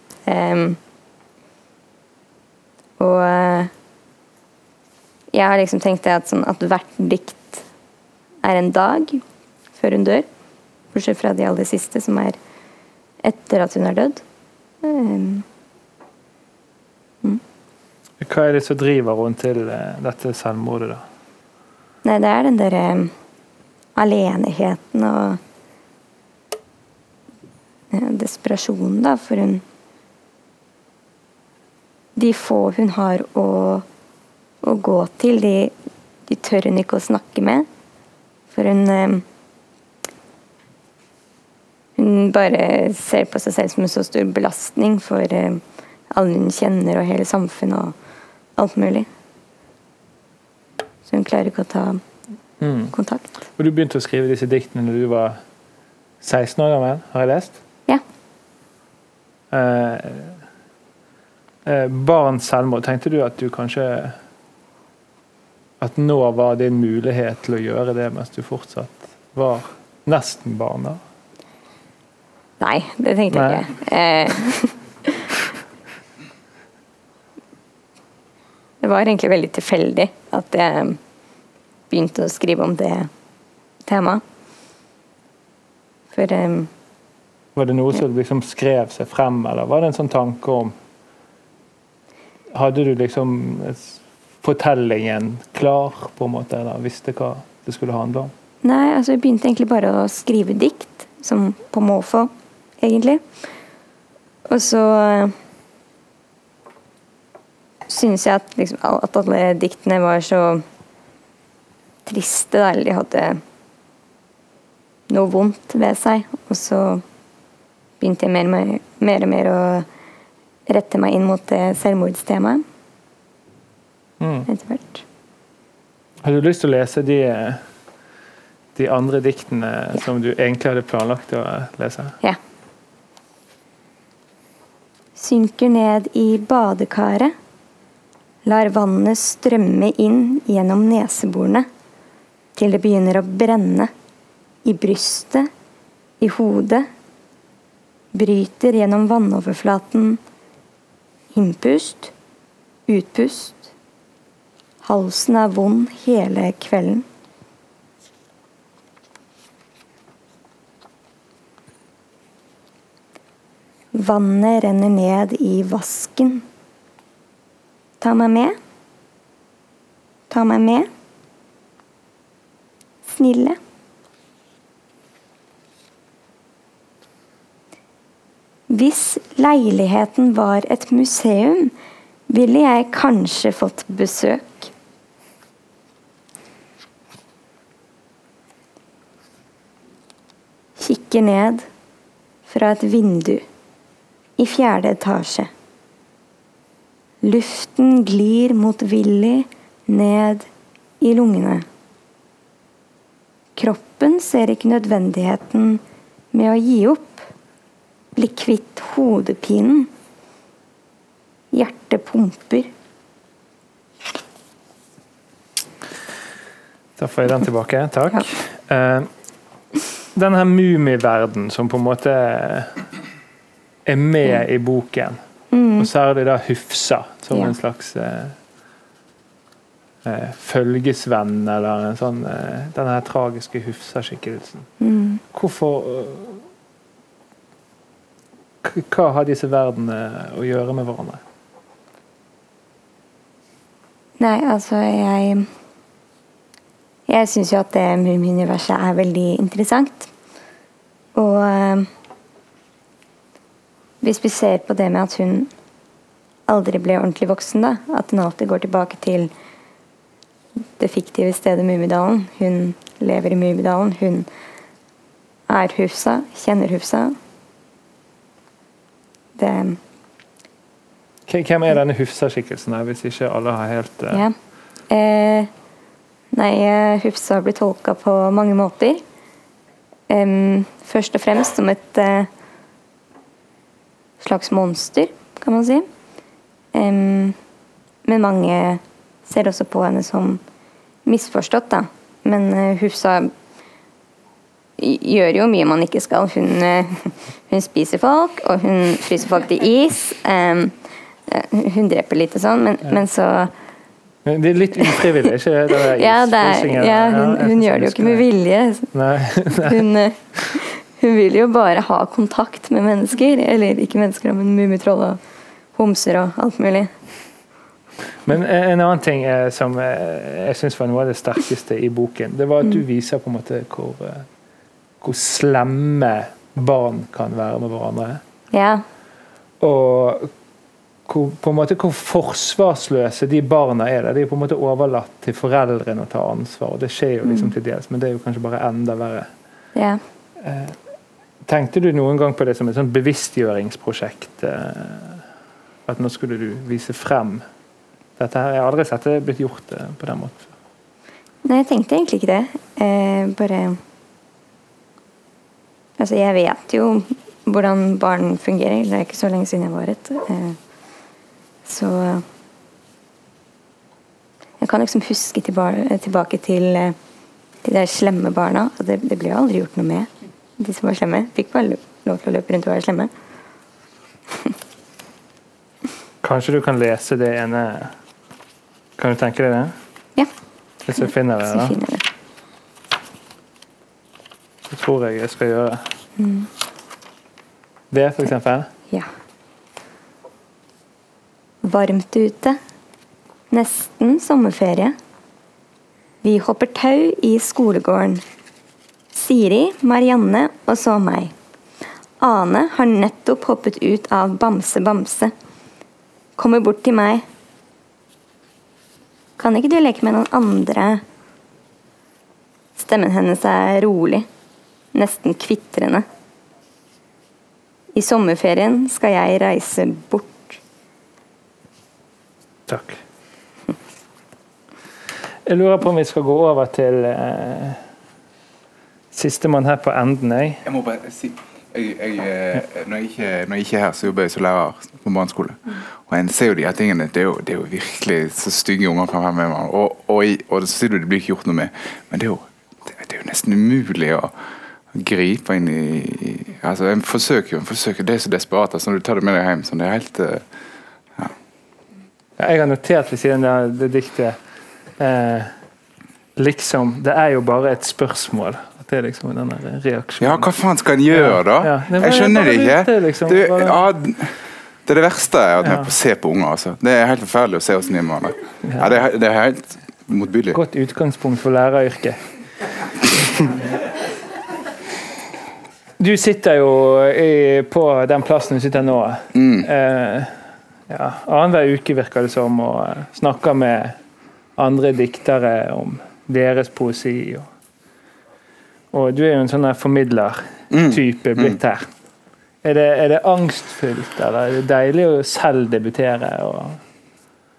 Um, og uh, jeg har liksom tenkt det at, sånn, at hvert dikt er en dag før hun dør. Bortsett fra de aller siste, som er etter at hun er dødd. Um, Hva er det som driver henne til eh, dette selvmordet, da? Nei, det er den derre um, aleneheten og ja, desperasjonen, da, for hun De få hun har å, å gå til, de, de, tør hun ikke å snakke med. For hun um, Hun bare ser på seg selv som en så stor belastning for um, alle hun kjenner, og hele samfunnet og alt mulig. Så hun klarer ikke å ta mm. kontakt. Og Du begynte å skrive disse diktene når du var 16 år gammel, har jeg lest? Ja. Eh, eh, barns selvmord, tenkte du at du kanskje At nå var din mulighet til å gjøre det mens du fortsatt var nesten barn? da? Nei, det tenkte jeg ikke. Eh, Det var egentlig veldig tilfeldig at jeg begynte å skrive om det temaet. For um, Var det noe som liksom skrev seg frem, eller var det en sånn tanke om Hadde du liksom fortellingen klar, på en måte, eller visste hva det skulle handle om? Nei, altså jeg begynte egentlig bare å skrive dikt, som på måfå, egentlig. Og så syns jeg at, liksom, at, alle diktene var så triste, eller de hadde noe vondt ved seg. Og så begynte jeg mer, mer, mer og mer å rette meg inn mot det selvmordstemaet. Mm. Etter hvert. Har du lyst til å lese de, de andre diktene ja. som du egentlig hadde planlagt å lese? Ja. Synker ned i badekaret lar vannet strømme inn gjennom neseborene til det begynner å brenne i brystet, i hodet, bryter gjennom vannoverflaten. Innpust, utpust. Halsen er vond hele kvelden. Vannet renner ned i vasken. Ta meg med. Ta meg med. Snille. Hvis leiligheten var et museum, ville jeg kanskje fått besøk. Kikker ned fra et vindu i fjerde etasje. Luften glir mot Willy ned i lungene. Kroppen ser ikke nødvendigheten med å gi opp. Bli kvitt hodepinen. Hjertet pumper. Da får jeg den tilbake. Takk. Ja. Uh, her mumiverden som på en måte er med i boken, og særlig da Hufsa som Ja. en slags eh, eh, følgesvenn, eller en sånn eh, Denne her tragiske Hufsa-skikkelsen. Mm. Hvorfor eh, Hva har disse verdenene å gjøre med hverandre? Nei, altså jeg Jeg syns jo at det Mummiuniverset er veldig interessant. Og eh, hvis vi ser på det med at hun aldri ble ordentlig voksen, da, at hun alltid går tilbake til det fiktive stedet Mummidalen. Hun lever i Mummidalen. Hun er Hufsa, kjenner Hufsa. Det Hvem er denne Hufsa-skikkelsen, hvis ikke alle har helt uh... Ja. Eh, nei, eh, Hufsa blir tolka på mange måter. Um, først og fremst som et eh, slags monster, kan man si. Um, men mange ser også på henne som misforstått, da. Men uh, Hufsa gjør jo mye man ikke skal. Hun, uh, hun spiser folk, og hun fryser folk til is. Um, eh, hun dreper litt og sånn, men, men så Det er litt ufrivillig, ikke det? Ja, det er, ja hun, hun, hun gjør det jo ikke med vilje. Nei. Hun, eh, hun vil jo bare ha kontakt med mennesker. Eller ikke mennesker, men mummitroll og homser og alt mulig. Men en annen ting eh, som eh, jeg syns var noe av det sterkeste i boken, det var at Mm. du viser på en måte hvor, eh, hvor slemme barn kan være med hverandre. Ja. Og hvor, på en måte hvor forsvarsløse de barna er. der. De er på en måte overlatt til foreldrene å ta ansvar. og Det skjer jo Mm. liksom til dels, men det er jo kanskje bare enda verre. ja. Tenkte du noen gang på det som et sånt bevisstgjøringsprosjekt? eh, At nå skulle du vise frem dette her? Jeg har aldri sett det blitt gjort eh, på den måten. Nei, jeg tenkte egentlig ikke det. Eh, bare Altså, jeg vet jo hvordan barn fungerer. Det er ikke så lenge siden jeg var et. Eh, så Jeg kan liksom huske tilbake til eh, de der slemme barna. Og det, det ble jo aldri gjort noe med de som var slemme. Fikk bare lov til å løpe rundt og være slemme. Kanskje du kan lese det ene Kan du tenke deg det? Ja, Hvis jeg finner det, da. det. Tror jeg jeg skal gjøre. Det, for eksempel. Ja. Varmt ute. Nesten sommerferie. Vi hopper tau i skolegården. Siri, Marianne og så meg. Ane har nettopp hoppet ut av Bamse Bamse. Kommer bort til meg. Kan ikke du leke med noen andre? Stemmen hennes er rolig, nesten kvitrende. I sommerferien skal jeg reise bort. Takk. Jeg lurer på om vi skal gå over til eh, sistemann her på enden. Jeg. Jeg må bare si jeg, jeg, eh, når, jeg ikke, når jeg ikke er her, så jobber jeg som lærer på barneskole. Og en ser jo de her tingene. Det er jo, det er jo virkelig så stygge unger kan være med hverandre. Og, og, og så sier du det blir ikke gjort noe med. Men det er jo, det, det er jo nesten umulig å gripe inn i, i altså En forsøker jo, en forsøker, det er så desperat. Altså, når du tar det med deg hjem, Sånn, det er helt ja. Jeg har notert ved siden av det diktet eh, Liksom Det er jo bare et spørsmål. Det er liksom den reaksjonen. Ja, hva faen skal en gjøre, da? Ja, ja. Jeg skjønner det ikke. ute, liksom. Det, ja, det er det verste jeg har vært med på å se på unger. Altså. Det er helt forferdelig å se åssen de med. Ja, det, er, det er helt motbydelig. Godt utgangspunkt for læreryrket. Du sitter jo i, på den plassen du sitter nå. Mm. Eh, ja, annenhver uke, virker det som, og snakker med andre diktere om deres poesi. Og, og du er jo en sånn formidler-type blitt her. Er det, er det angstfullt, eller er det deilig å selv debutere?